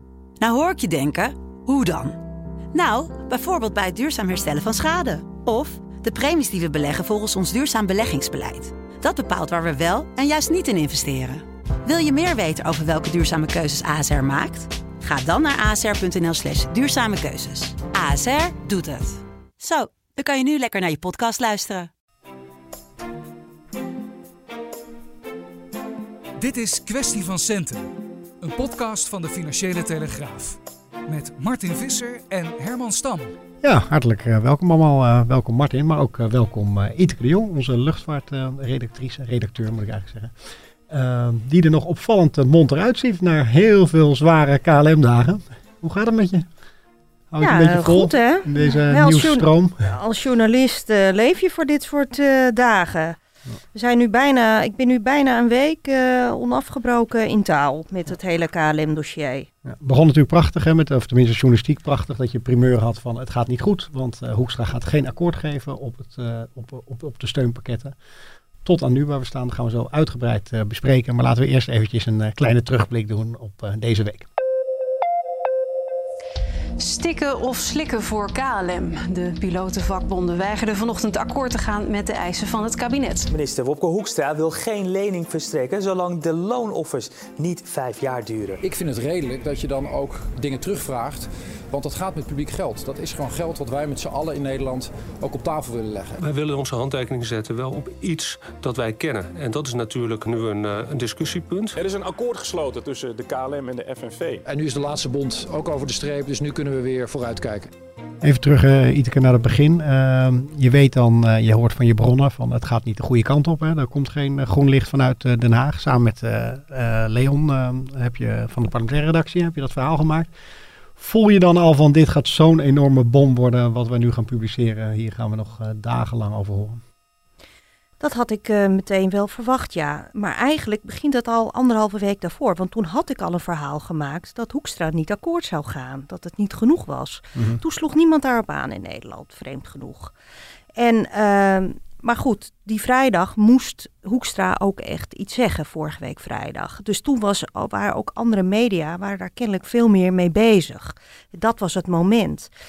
Nou hoor ik je denken, hoe dan? Nou, bijvoorbeeld bij het duurzaam herstellen van schade. Of de premies die we beleggen volgens ons duurzaam beleggingsbeleid. Dat bepaalt waar we wel en juist niet in investeren. Wil je meer weten over welke duurzame keuzes ASR maakt? Ga dan naar asr.nl slash duurzame keuzes. ASR doet het. Zo, dan kan je nu lekker naar je podcast luisteren. Dit is Kwestie van Centen, een podcast van de Financiële Telegraaf. Met Martin Visser en Herman Stam. Ja, hartelijk uh, welkom allemaal. Uh, welkom Martin, maar ook uh, welkom Iteke de Jong, onze luchtvaartredactrice, redacteur moet ik eigenlijk zeggen. die er nog opvallend mond eruit ziet naar heel veel zware KLM-dagen. Hoe gaat het met je? Hou je ja, een beetje vol goed, hè? in deze ja, nieuwsstroom? Als journalist leef je voor dit soort dagen. We zijn nu bijna, ik ben nu bijna een week uh, onafgebroken in taal met het hele KLM-dossier. Ja, begon natuurlijk prachtig, hè, met, of tenminste journalistiek prachtig, dat je primeur had van het gaat niet goed, want uh, Hoekstra gaat geen akkoord geven op, het, uh, op, op, op de steunpakketten. Tot aan nu waar we staan, gaan we zo uitgebreid bespreken. Maar laten we eerst eventjes een kleine terugblik doen op deze week. Stikken of slikken voor KLM. De pilotenvakbonden weigerden vanochtend akkoord te gaan met de eisen van het kabinet. Minister Wopke Hoekstra wil geen lening verstrekken zolang de loonoffers niet vijf jaar duren. Ik vind het redelijk dat je dan ook dingen terugvraagt. Want dat gaat met publiek geld. Dat is gewoon geld wat wij met z'n allen in Nederland ook op tafel willen leggen. Wij willen onze handtekening zetten wel op iets dat wij kennen. En dat is natuurlijk nu een, eh, een discussiepunt. Er is een akkoord gesloten tussen de KLM en de FNV. En nu is de laatste bond ook over de streep. Dus nu kunnen we weer vooruitkijken. Even terug, uh, Iteke, naar het begin. Uh, je weet dan, uh, je hoort van je bronnen, van het gaat niet de goede kant op. Hè. Er komt geen groen licht vanuit Den Haag. Samen met Leon heb je van de parlementaire redactie heb je dat verhaal gemaakt. Voel je dan al van dit gaat zo'n enorme bom worden wat we nu gaan publiceren? Hier gaan we nog dagenlang over horen. Dat had ik uh, meteen wel verwacht, ja. Maar eigenlijk begint dat al anderhalve week daarvoor. Want toen had ik al een verhaal gemaakt dat Hoekstra niet akkoord zou gaan. Dat het niet genoeg was. Mm Toen sloeg niemand daarop aan in Nederland, vreemd genoeg. En, uh, maar goed, die vrijdag moest Hoekstra ook echt iets zeggen, vorige week vrijdag. Dus toen was, waren ook andere media waren daar kennelijk veel meer mee bezig. Dat was het moment.